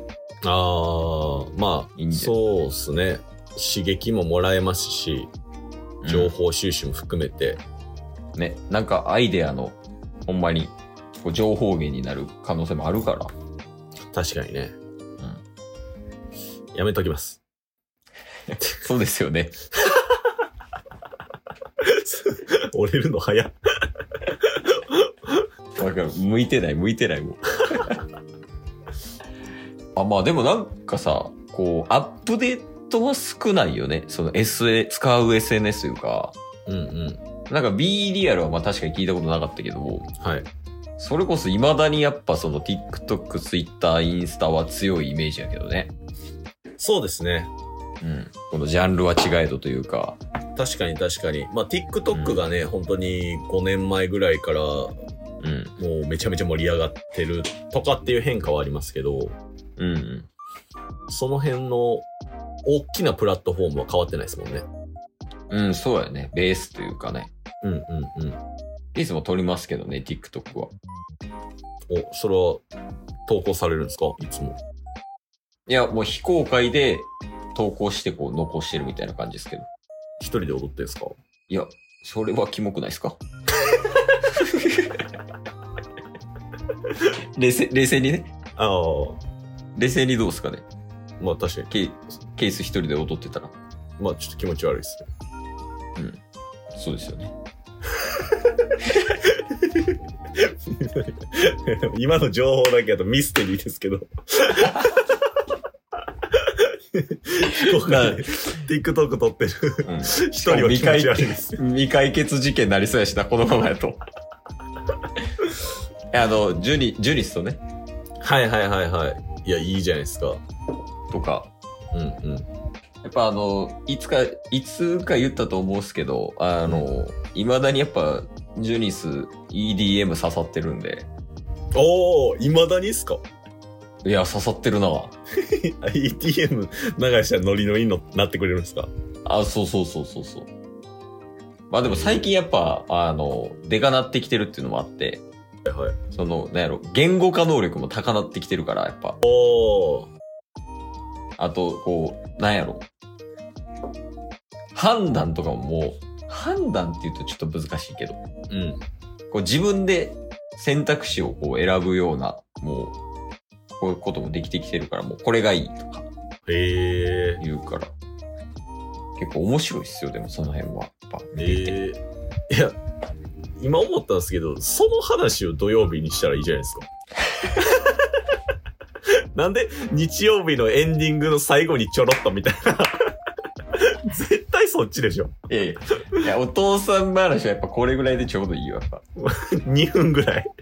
あー、まいいんあ、じゃなそうっすね。刺激ももらえますし、情報収集も含めて。ね、なんかアイデアの、ほんまに、こう情報源になる可能性もあるから。確かにね。やめとき ます。そうですよね。折れるの早っ。わかる。向いてない、向いてない もん。あ、まあでもなんかさ、こう、アップデートは少ないよね。その SA、使う SNS というか、うんうん。なんか B リアルはまあ確かに聞いたことなかったけど、はい。それこそ未だにやっぱその TikTok、Twitter、インスタは強いイメージやけどね。そうですね。うん。このジャンルは違えどというか。確かに確かに。まあ、TikTok がね、本当に5年前ぐらいから、もうん。うめちゃめちゃ盛り上がってるとかっていう変化はありますけど、うんうん。その辺の大きなプラットフォームは変わってないですもんね。うん、そうやね。ベースというかね。うんうんうん。いつも撮りますけどね、TikTok は。お、それは投稿されるんですかいつも。いや、もう非公開で投稿してこう残してるみたいな感じですけど。一人で踊ってんですかいや、それはキモくないですか 冷静、冷静にね。ああ、冷静にどうですかね。まあ確かに。ケイケース一人で踊ってたら。まあちょっと気持ち悪い ですね。そうですよね。今の情報だけだとミステリーですけど。な TikTok 撮ってるうん。一人は気持ち悪いです。未解決事件になりそうやしな、このままやと。 あの、ジュニ、ジュニスとね、はいはいはいはい。いや、いいじゃないですか。とか、うんうん。やっぱあの、いつか、いつか言ったと思うんすけど、あの、いまだにやっぱ、ジュニス EDM 刺さってるんで、おお、いまだにっすかいや、刺さってるな。 ?ETM 流したらノリノリのなってくれるんですかあ、そうそうそうそうそう。まあでも最近やっぱ、あの、でかなってきてるっていうのもあって、はいはい。その、なんやろ、言語化能力も高なってきてるから、やっぱ。おーあと、こう、なんやろ。判断とかももう、判断って言うとちょっと難しいけど、うん。こう自分で選択肢をこう選ぶような、もう、こういうこともできてきてるから、もうこれがいいとかへえ。言うから、結構面白いっすよ、でもその辺は。やっぱ見ててええ。いや、今思ったんですけど、その話を土曜日にしたらいいじゃないですか。 なんで日曜日のエンディングの最後にちょろっとみたいな。 絶対そっちでしょ。ええ。いや、お父さん話はやっぱこれぐらいでちょうどいいよ、やっぱ。 2分ぐらい。